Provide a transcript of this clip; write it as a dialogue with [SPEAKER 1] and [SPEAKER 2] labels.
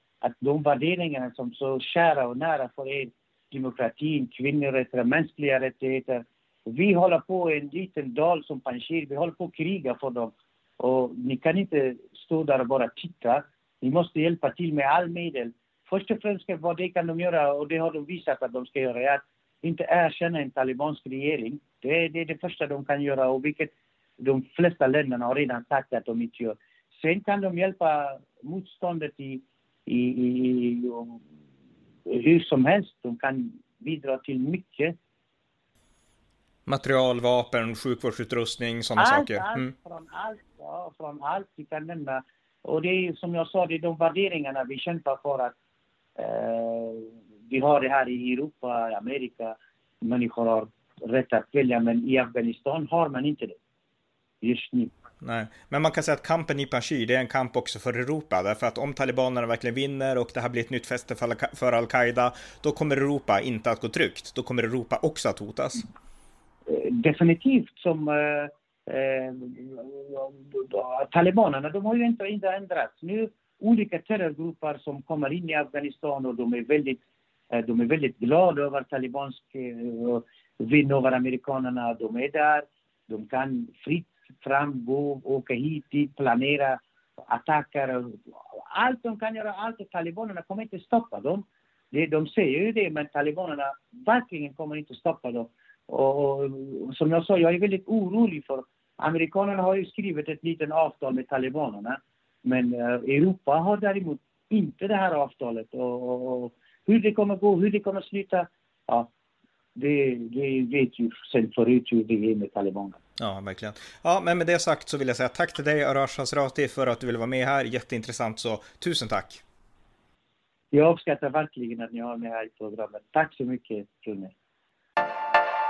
[SPEAKER 1] att de värderingarna som så kära och nära för er, demokratin, kvinnorätter, mänskliga rättigheter. Vi håller på i en liten dal som Panjshir, vi håller på att kriga för dem. Och ni kan inte stå där och bara titta. Ni måste hjälpa till med all medel. Först och främst, vad det kan de göra, och det har de visat att de ska göra, är att inte erkänna en talibansk regering. Det är, det är det första de kan göra och vilket de flesta länderna har redan sagt att de inte gör. Sen kan de hjälpa motståndet i, i, i, i hur som helst. De kan bidra till mycket.
[SPEAKER 2] Material, vapen, sjukvårdsutrustning, sådana saker?
[SPEAKER 1] Mm. Allt, från allt, ja, från allt vi kan nämna. Och det är som jag sa, det är de värderingarna vi kämpar för att eh, vi har det här i Europa, i Amerika. Människor har rätt att välja, men i Afghanistan har man inte det just nu.
[SPEAKER 2] Nej, men man kan säga att kampen i Panjshir, det är en kamp också för Europa, därför att om talibanerna verkligen vinner och det här blir ett nytt fäste för al-Qaida, då kommer Europa inte att gå tryggt. Då kommer Europa också att hotas.
[SPEAKER 1] Eh, definitivt som eh, eh, talibanerna, de har ju inte, inte ändrats. Nu olika terrorgrupper som kommer in i Afghanistan och de är väldigt, eh, de är väldigt glada över talibansk eh, vinn över amerikanerna. De är där, de kan fritt fram, gå, åka hit, dit, planera attacker. Allt de kan göra, allt. Talibanerna kommer inte stoppa dem. De säger ju det, men talibanerna verkligen kommer inte stoppa dem. Och, och, som jag sa, jag är väldigt orolig för amerikanerna har ju skrivit ett litet avtal med talibanerna. Men eh, Europa har däremot inte det här avtalet. Och, och, och, hur det kommer gå, hur det kommer sluta, ja, det, det vet ju sen förut hur det är med talibanerna.
[SPEAKER 2] Ja, verkligen. Ja, men med det sagt så vill jag säga tack till dig Arash Hasrati för att du ville vara med här. Jätteintressant, så tusen tack.
[SPEAKER 1] Jag uppskattar verkligen att ni har mig här i programmet. Tack så mycket, Rune.